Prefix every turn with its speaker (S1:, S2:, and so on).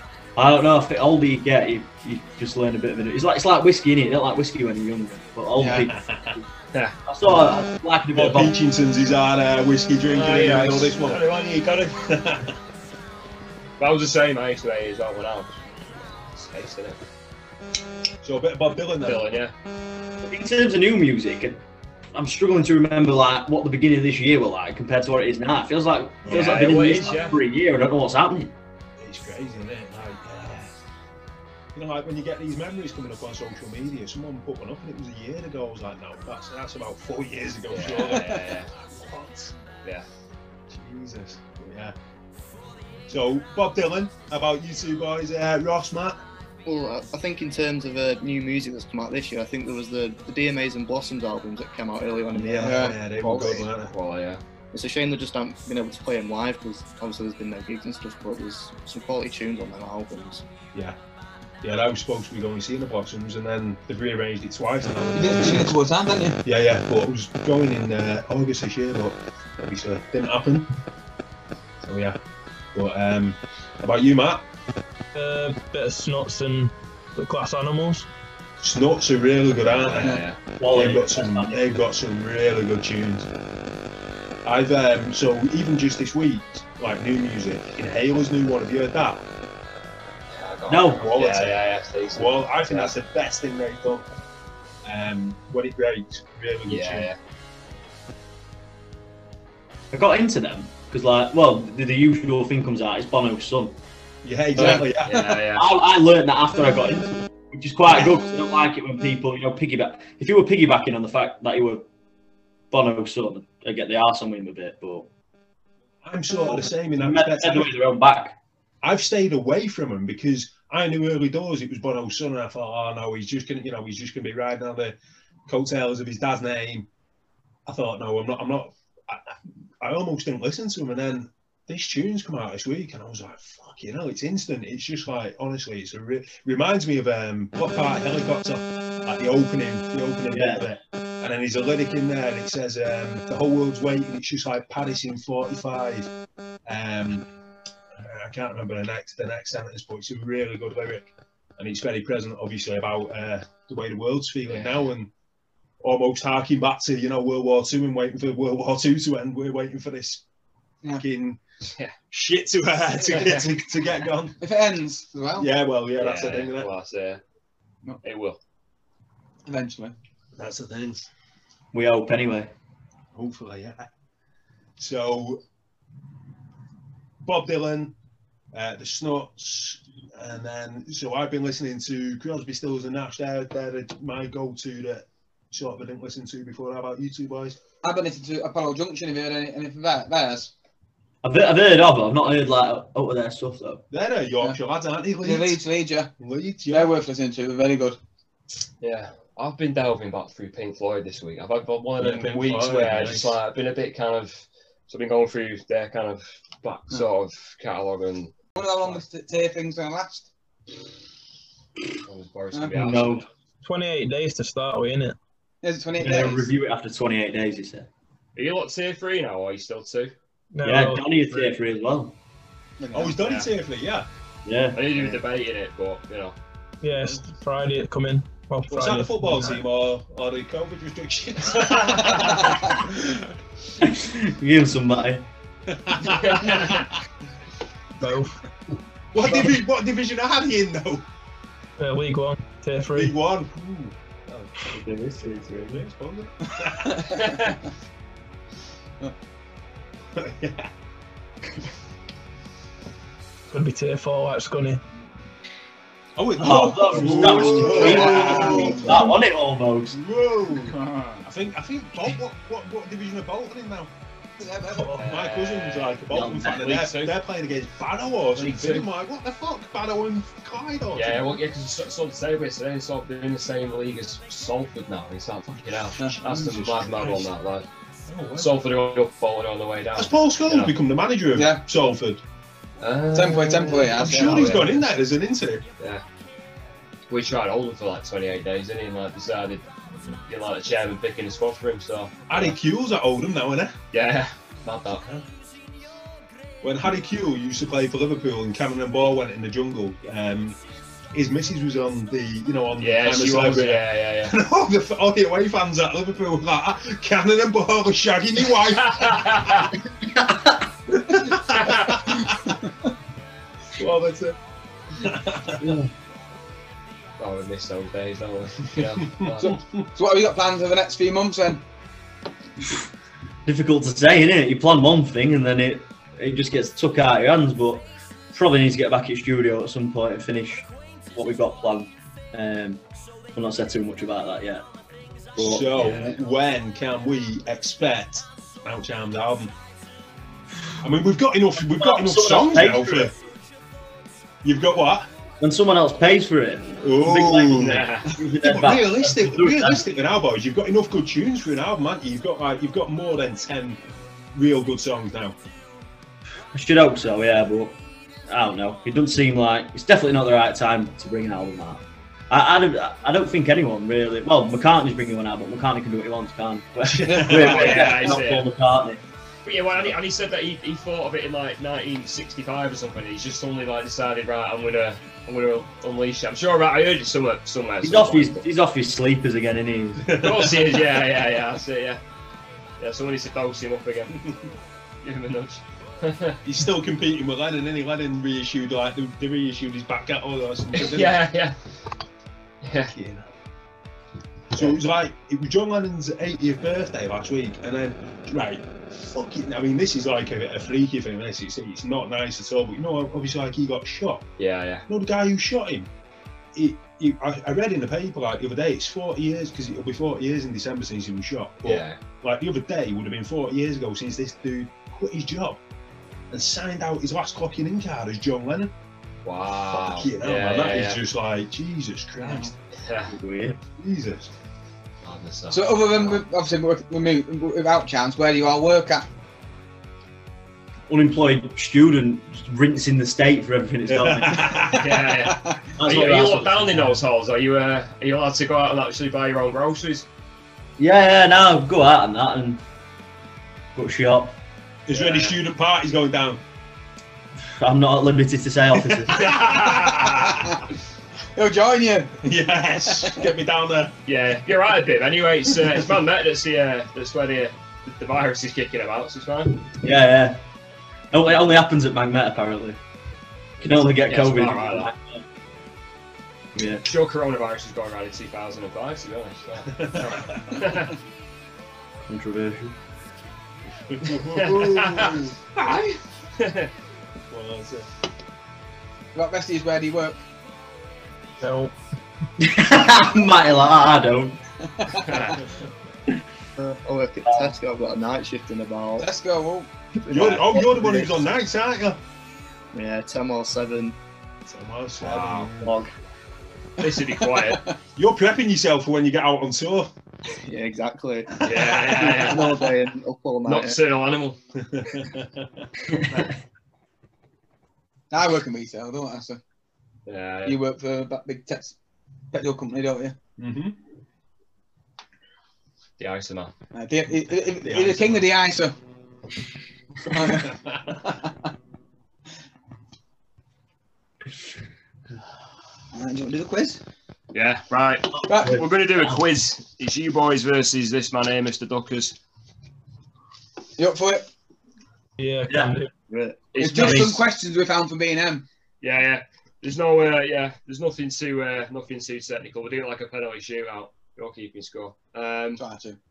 S1: I don't know if the older you get, you, you just learn a bit of it. It's like it's like whiskey, innit? You don't like whiskey when you're younger, but older
S2: Yeah.
S1: people.
S3: Yeah.
S1: I saw I liked a bit
S4: Bob
S1: of Bob.
S4: Beachington's his hard uh, whiskey drinking.
S3: Oh,
S4: and
S3: yeah,
S4: all
S3: it's-
S4: this one.
S3: Got it, you got it. That was the same I used to hate as that one out. Space in it.
S4: So a bit of Bob Dylan then.
S3: Dylan, yeah.
S1: In terms of new music, I'm struggling to remember like what the beginning of this year were like compared to what it is now. It feels like it feels
S3: Yeah,
S1: like I've been
S3: it
S1: in
S3: was,
S1: this
S3: yeah.
S1: for a year. I don't know what's happening.
S4: It's crazy, isn't it? Like, uh, you know, like when you get these memories coming up on social media, someone put one up and it was a year ago. I was like, no, that's that's about four years ago.
S3: Yeah,
S4: surely.
S3: yeah,
S4: What?
S3: yeah.
S4: Jesus. Yeah. So Bob Dylan, how about you two boys, uh, Ross, Matt.
S5: Well, I- I think in terms of uh, new music that's come out this year, I think there was the, the DMAs and Blossoms albums that came out early on in the year.
S2: Yeah.
S4: yeah, they were good, weren't
S3: Well, yeah.
S5: It's a shame they just haven't been able to play them live because obviously there's been no gigs and stuff, but there's some quality tunes on them albums.
S4: they? Yeah. Yeah, that was supposed to be going to see in the Blossoms, and then they've rearranged it twice. now.
S2: You did, you did towards that, didn't you?
S4: Yeah, yeah, but it was going in uh, August this year, but obviously it didn't happen. So yeah, but um, how about you, Matt?
S6: Uh, bit of snots and the class animals.
S4: Snuts are really good, aren't they?
S3: Yeah.
S4: They've
S1: Quality.
S4: got some. They've got some really good tunes. I've um, so even just this week, like new music. Inhaler's new one. Have you heard that?
S1: No.
S4: Quality.
S3: Yeah, yeah, yeah. it's decent.
S4: Well, I think that's the best thing they've done. Um, when it breaks, really good
S3: Yeah,
S4: tune.
S3: yeah.
S1: I got into them because, like, well, the, the usual thing comes out. It's Bono's son.
S4: Yeah, exactly. Yeah.
S3: Yeah, yeah.
S1: I, I learned that after I got into them, which is quite good. 'cause I don't like it when people, you know, piggyback. If you were piggybacking on the fact that you were Bono's son, I get the arse on him a bit, but
S4: I'm sort of the same in that
S1: men
S4: respect.
S1: men with their own back.
S4: I've stayed away from him because I knew early doors it was Bono's son, and I thought, oh no, he's just gonna, you know, he's just gonna be riding on the coattails of his dad's name. I thought, no, I'm not, I'm not. I, I almost didn't listen to him, and then this tune's come out this week, and I was like, fuck, you know, it's instant. It's just like, honestly, it's a re- reminds me of um, Pop Part Helicopter, like the opening, the opening
S1: Yeah.
S4: bit of it. And then there's a lyric in there, and it says, um, "The whole world's waiting." It's just like Paris in '45. Um, I can't remember the next the next sentence, but it's a really good lyric, and it's very present, obviously, about uh, the way the world's feeling
S3: Yeah.
S4: now, and almost harking back to you know World War Two and waiting for World War Two to end. We're waiting for this
S2: Yeah.
S4: fucking
S3: Yeah.
S4: shit to, uh, to, get, to, to get gone.
S2: If it ends as well,
S4: Yeah, well, yeah, that's the thing. Isn't it?
S3: Oh. Well, that's it.
S2: No.
S3: It will.
S2: eventually.
S4: That's the thing.
S1: We hope anyway.
S4: Hopefully, yeah. So, Bob Dylan, uh, the Snuts, and then so I've been listening to Crosby, Stills, and Nash. They're, they're my go-to that sort of I didn't listen to before. How about you two boys?
S2: I've been listening to Apollo Junction. Have you heard any, anything there? There's.
S1: I've, I've heard of it. I've not heard like out of their stuff though.
S4: They're a Yorkshire lads, aren't they?
S2: The
S4: Leeds,
S2: Leeds Legia.
S4: Leeds,
S2: They're
S4: yeah.
S2: worth listening to. They're very good.
S3: Yeah. I've been delving back through Pink Floyd this week. I've had one
S4: Yeah,
S3: of
S4: Pink
S3: them weeks
S4: Floyd,
S3: where I
S4: nice.
S3: just like I've been a bit kind of so I've been going through their kind of back
S2: Yeah.
S3: sort of catalogue and
S2: I wonder how long this t- tear thing's going to last.
S3: I was Boris
S2: Yeah.
S3: to be
S1: Who
S3: honest.
S1: knows?
S6: 28 days to start with, innit?
S2: Is it 28
S1: They're gonna
S2: days?
S1: review it after 28 days. He said.
S3: Are you lot tier three now or are you still two?
S6: No,
S1: yeah, Donny is here for it as well.
S4: Oh, he's done
S3: Yeah.
S4: it safely, yeah.
S1: Yeah.
S3: I need to do a debate in it, but you know.
S6: Yes, Friday it come in. Well,
S4: Was that
S6: Friday.
S4: the football
S6: Yeah.
S4: team or, or the COVID restrictions?
S1: Give him somebody.
S6: Both.
S4: what, divi- what division are they in, though?
S6: Uh, League One, Tier
S4: League
S6: 3.
S4: One.
S1: There is tier three.
S4: yeah.
S6: Could be Tier 4 like Scunny.
S4: Oh, it-
S1: Oh, that was, that was
S4: Whoa.
S1: complete. That on it almost.
S4: Whoa. I think I think Bolt, what, what what division are Bolton in now? My cousin's like a Bolton
S1: yeah,
S4: fan, and
S3: League
S4: they're,
S3: Two.
S4: they're playing against Barrow or
S3: League
S4: something.
S3: Two.
S4: I'm like, what the fuck, Barrow and Clyde or
S3: yeah, well, yeah, because it's sort sort of the same way today. It's sort of doing the same league as Salford now. It's like fucking hell. That's the mad mad on that lad.
S4: something. Oh, well.
S3: Salford are on the up, falling on the way down.
S4: Has Paul Scholes
S3: Yeah.
S4: become the manager of
S2: Yeah.
S4: Salford?
S3: Uh,
S2: Template, template, yeah.
S4: I'm sure
S3: yeah.
S4: he's gone in there as an interim.
S3: We tried holding for like 28 days, didn't he? And like decided, you know, like the chairman picking a squad for him. So
S4: Harry Kewell's at Oldham now, isn't he?
S3: yeah, mad that.
S4: When Harry Kewell used to play for Liverpool and Cameron and Ball went in the jungle, um, his missus was on the, you know, on
S3: Yeah,
S4: the
S3: she was. Yeah, yeah,
S4: And all the, all the away fans at Liverpool were like, Cannon and Ball are shagging your wife.
S3: yeah.
S4: well, that's it.
S3: oh, we miss those days, don't we? Yeah.
S2: So- So, what have you got planned for the next few months then?
S1: Difficult to say, innit? You plan one thing and then it it just gets took out of your hands. But probably need to get back in studio at some point and finish what we've got planned. Um, i am not said too much about that yet. But,
S4: So,
S1: yeah.
S4: when can we expect Mount Jam's album? I mean, we've got enough. We've got enough songs
S1: Someone else
S4: now
S1: paid for
S4: for. You've got what?
S1: when someone else pays for it,
S4: Oh,
S3: Nah.
S1: they're
S4: but
S1: back.
S4: realistic,
S1: Let's do it then.
S4: realistic now, boys. You've got enough good tunes for an album, haven't you? You've got like, you've got more than ten real good songs now.
S1: I should hope so, yeah, but I don't know. It doesn't seem like it's definitely not the right time to bring an album out. I, I, don't, I don't think anyone really. Well, McCartney's bringing one out, but McCartney can do what he wants, can't he? We're-
S3: yeah,
S1: we're
S3: I
S1: not
S3: see.
S1: Paul McCartney.
S3: But yeah, well, and he, and he said that he, he thought of it in like 1965 or something. He's just suddenly like decided, right, I'm gonna I'm gonna unleash it. I'm sure, right, I heard it somewhere somewhere.
S1: He's
S3: somewhere.
S1: off his he's off his sleepers again, isn't he?
S3: Of course he is. Yeah, yeah, yeah. That's it. Yeah, yeah. Someone needs to dose him up again. Give him a nudge.
S4: He's still competing with Lennon, isn't he? Lennon reissued like they, they reissued his back catalogue or something. didn't they?
S3: yeah, yeah, yeah.
S4: So it was like it was John Lennon's 80th birthday last week, and then right, fuck it. I mean, this is like a, a freaky thing. This it's, it's not nice at all. But you know, obviously, like he got shot.
S3: Yeah, yeah.
S4: You know, the guy who shot him. He, he, I, I read in the paper like the other day. It's 40 years because it'll be 40 years in December since he was shot. But,
S3: Yeah.
S4: Like the other day would have been 40 years ago since this dude quit his job and signed out his last clocking in card as John Lennon.
S3: Wow.
S4: Fucking hell,
S3: yeah,
S4: man, that is
S3: yeah,
S4: just like Jesus Christ,
S3: yeah.
S1: Weird.
S4: Jesus.
S3: Madness, that.
S2: So other than with- obviously with- with me- without chance, where do you all work at?
S1: Unemployed student just rinsing the state for everything it's done.
S3: yeah, yeah.
S1: That's
S3: Are
S1: what
S3: you, are you
S1: that's
S3: locked
S1: what-
S3: down in those halls? Are you uh, are you allowed to go out and actually buy your own groceries?
S1: Yeah, yeah, no, go out and that and go shop.
S4: Is there any
S3: Yeah.
S4: student parties going down?
S1: I'm not at liberty to say, officer.
S2: He'll join you.
S4: yes, get me down there.
S3: yeah, you're right a bit. Anyway, it's uh, it's man met that's the uh, that's where the the virus is kicking about. So it's fine.
S1: yeah, yeah. Oh, it only happens at Magnet apparently. You can only get
S3: Yeah, it's
S1: COVID. if
S3: about right,
S1: you're
S3: that.
S1: at Magnet. Yeah.
S3: Sure, coronavirus is going around in 2005. To be honest. so.
S1: Controversial.
S2: Hi.
S4: Well, that's it.
S2: What rest of you, where do you work?
S6: No.
S1: Mighty like, I don't.
S5: Uh, I work at Tesco. I've got a night shift in about
S2: Let's go. Well,
S4: You're, oh, you're the one who's on nights, aren't you?
S5: yeah ten or seven.
S3: Wow.
S1: Log.
S3: this would be quiet.
S4: You're prepping yourself for when you get out on tour.
S5: Yeah, exactly.
S3: Yeah, yeah,
S5: I'm
S3: yeah.
S5: all day and up all
S3: Not
S5: night.
S3: serial animal.
S2: I work in retail, don't I? So
S3: Yeah, yeah.
S2: you work for that big tech petrol company, don't you?
S4: hmm
S3: the Isoman.
S2: Uh, the, i- i- i-
S4: The
S2: you're the king of the ISO. Right, do you want to do the quiz?
S3: Yeah, right.
S2: Right.
S3: We're going to do a quiz. It's you boys versus this man here, Mr. Duckers.
S2: You up for it?
S6: Yeah, can
S1: Yeah.
S6: do.
S5: Right.
S2: It's
S3: It's
S2: just
S3: nice.
S2: some questions we found from B&M.
S3: Yeah, yeah. There's no, uh, yeah. There's nothing too, uh, nothing too technical. We're doing like a penalty shootout. You're keeping score. Um,
S2: Try to.